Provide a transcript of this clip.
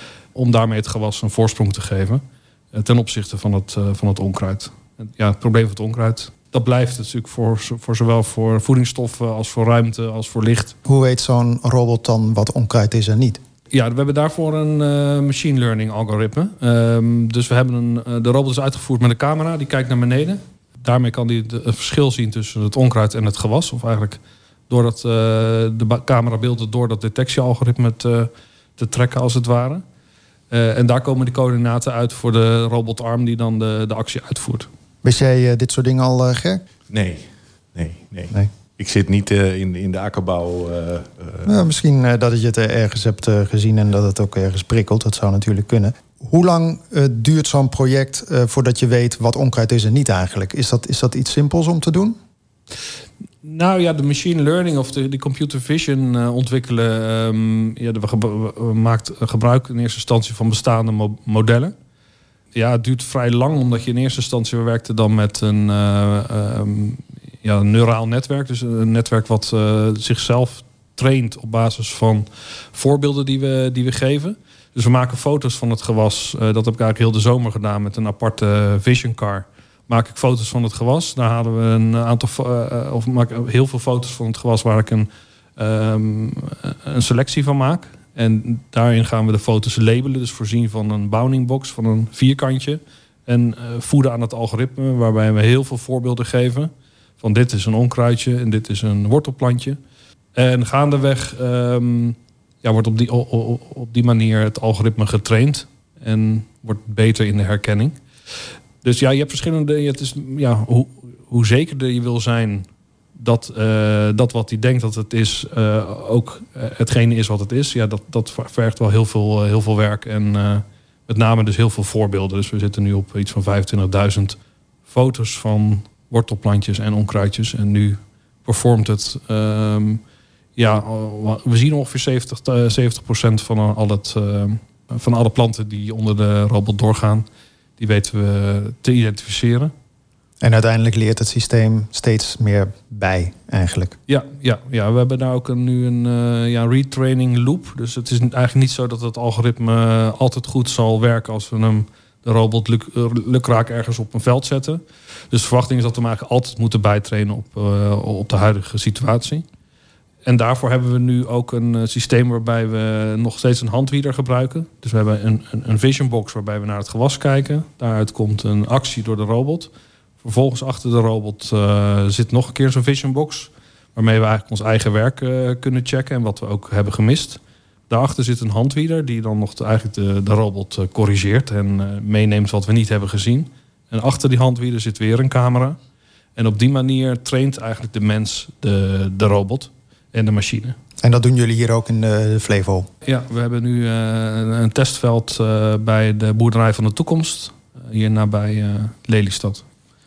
om daarmee het gewas een voorsprong te geven eh, ten opzichte van het, eh, van het onkruid. Ja, het probleem van het onkruid, dat blijft natuurlijk voor, voor zowel voor voedingsstoffen als voor ruimte als voor licht. Hoe weet zo'n robot dan wat onkruid is en niet? Ja, we hebben daarvoor een eh, machine learning algoritme. Ehm, dus we hebben een, de robot is uitgevoerd met een camera, die kijkt naar beneden. Daarmee kan hij het verschil zien tussen het onkruid en het gewas. Of eigenlijk doordat eh, de ba- camera beeldt door dat detectiealgoritme te, te trekken als het ware. Eh, en daar komen de coördinaten uit voor de robotarm die dan de, de actie uitvoert. Wist jij eh, dit soort dingen al, eh Ger? Nee, nee, nee. Nee. Ik zit niet eh, in, in de akkerbouw. eh, eh, Nou, misschien dat je het ergens hebt eh, gezien en dat het ook ergens prikkelt. Dat zou natuurlijk kunnen. Hoe lang eh, duurt zo'n project eh, voordat je weet wat onkruid is en niet eigenlijk? Is dat, is dat iets simpels om te doen? Nou ja, de machine learning of de, de computer vision eh, ontwikkelen. ehm, ja, we, we maakt gebruik in eerste instantie van bestaande mo- modellen. Ja, het duurt vrij lang, omdat je in eerste instantie we werkten dan met een eh, ehm, ja, een neuraal netwerk. Dus een netwerk wat eh, zichzelf traint op basis van voorbeelden die we, die we geven. Dus we maken foto's van het gewas. Dat heb ik eigenlijk heel de zomer gedaan met een aparte vision car. Maak ik foto's van het gewas. Daar halen we een aantal, eh, of maak heel veel foto's van het gewas waar ik een, ehm, een selectie van maak. En daarin gaan we de foto's labelen. Dus voorzien van een bounding box, van een vierkantje. En eh, voeden aan het algoritme, waarbij we heel veel voorbeelden geven. Van dit is een onkruidje en dit is een wortelplantje. En gaandeweg ehm, ja, wordt op die, op die manier het algoritme getraind. En wordt beter in de herkenning. Dus ja, je hebt verschillende. Het is, ja, hoe, hoe zekerder je wil zijn dat, eh, dat wat hij denkt dat het is, eh, ook eh, hetgene is wat het is. Ja, dat, dat vergt wel heel veel, heel veel werk. En met name dus heel veel voorbeelden. Dus we zitten nu op iets van 25.000 foto's van wortelplantjes en onkruidjes. En nu performt het. ehm, ja, we zien ongeveer 70, eh, 70% van, al het, van alle planten die onder de robot doorgaan. Die weten we te identificeren. En uiteindelijk leert het systeem steeds meer bij, eigenlijk. Ja, ja, ja, we hebben daar ook een, nu een eh, ja, retraining loop. Dus het is eigenlijk niet zo dat het algoritme altijd goed zal werken als we hem de robot luk, eh, lukraak ergens op een veld zetten. Dus de verwachting is dat we hem eigenlijk altijd moeten bijtrainen op, eh, op de huidige situatie. En daarvoor hebben we nu ook een eh, systeem waarbij we nog steeds een handwieder gebruiken. Dus we hebben een, een, een vision box waarbij we naar het gewas kijken. Daaruit komt een actie door de robot. Vervolgens achter de robot eh, zit nog een keer zo'n vision box. Waarmee we eigenlijk ons eigen werk eh, kunnen checken en wat we ook hebben gemist. Daarachter zit een handwieder die dan nog de, eigenlijk de, de robot corrigeert en meeneemt wat we niet hebben gezien. En achter die handwieder zit weer een camera. En op die manier traint eigenlijk de mens de, de robot en de machine. En dat doen jullie hier ook in de Flevo. Ja, we hebben nu eh, een testveld eh, bij de boerderij van de toekomst. eh, hier nabij eh, Lelystad.